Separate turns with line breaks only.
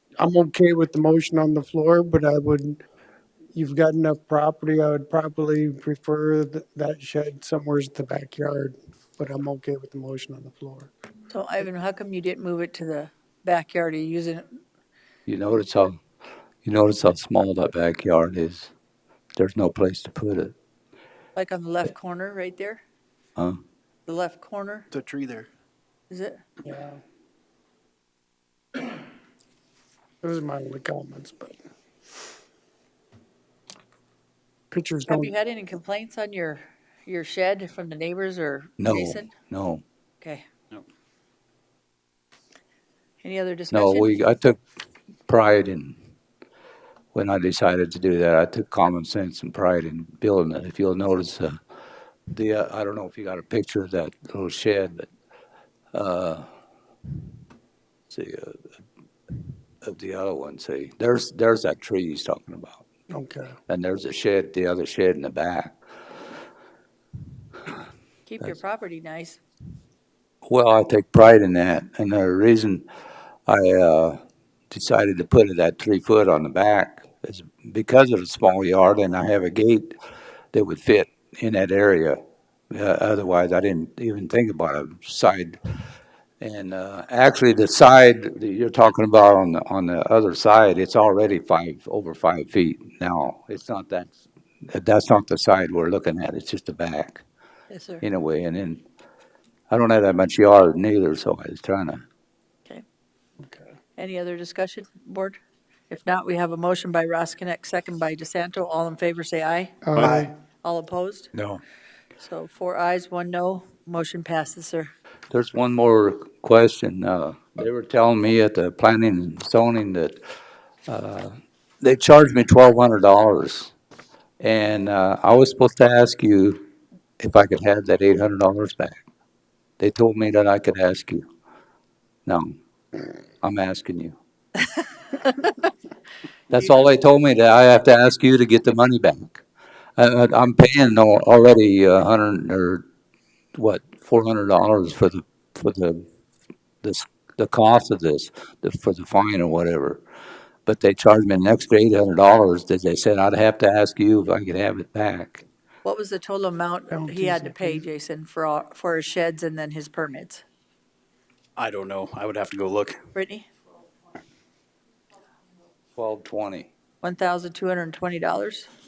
I'm okay with the motion on the floor, but I would, you've got enough property, I would probably prefer th- that shed somewhere in the backyard, but I'm okay with the motion on the floor.
So Ivan, how come you didn't move it to the backyard? Are you using it?
You notice how, you notice how small that backyard is. There's no place to put it.
Like on the left corner, right there?
Huh?
The left corner,
the tree there.
is it?
Yeah. Those are my only comments, but. Pictures
Have
don't,
you had any complaints on your, your shed from the neighbors or
No,
Jason?
no,
Okay.
No.
Any other
no.
discussion?
We I took pride in when I decided to do that. I took common sense and pride in building it. If you'll notice, uh, the uh, I don't know if you got a picture of that little shed, but uh, see uh, of the other one. See, there's there's that tree he's talking about.
okay.
And there's a shed, the other shed in the back.
Keep your property nice.
Well, I take pride in that. And the reason I uh, decided to put it at three foot on the back is because of the small yard and I have a gate that would fit in that area. Uh, otherwise, I didn't even think about a side. And uh, actually, the side that you're talking about on the, on the other side, it's already five, over five feet now. It's not that, that's not the side we're looking at. It's just the back
Yes, sir.
anyway, and then I don't have that much yard neither, so I was trying to.
Any other discussion, board? If not, we have a motion by Roskinek, second by DeSanto. All in favor, say aye.
Aye.
All opposed?
No.
So four ayes, one no. Motion passes, sir.
There's one more question. Uh, they were telling me at the planning and zoning that, uh, they charged me twelve hundred dollars. And, uh, I was supposed to ask you if I could have that eight hundred dollars back. They told me that I could ask you. No, I'm asking you. That's all they told me, that I have to ask you to get the money back. I, I- I'm paying al- already a hundred or, what, four hundred dollars for the, for the, this, the cost of this, the, for the fine or whatever. But they charged me an extra eight hundred dollars, that they said I'd have to ask you if I could have it back.
What was the total amount he
Penalties
had to
and
pay,
fees.
Jason, for, all- for his sheds and then his permits?
I don't know. I would have to go look.
Brittany,
Twelve twenty.
one thousand two hundred and twenty dollars?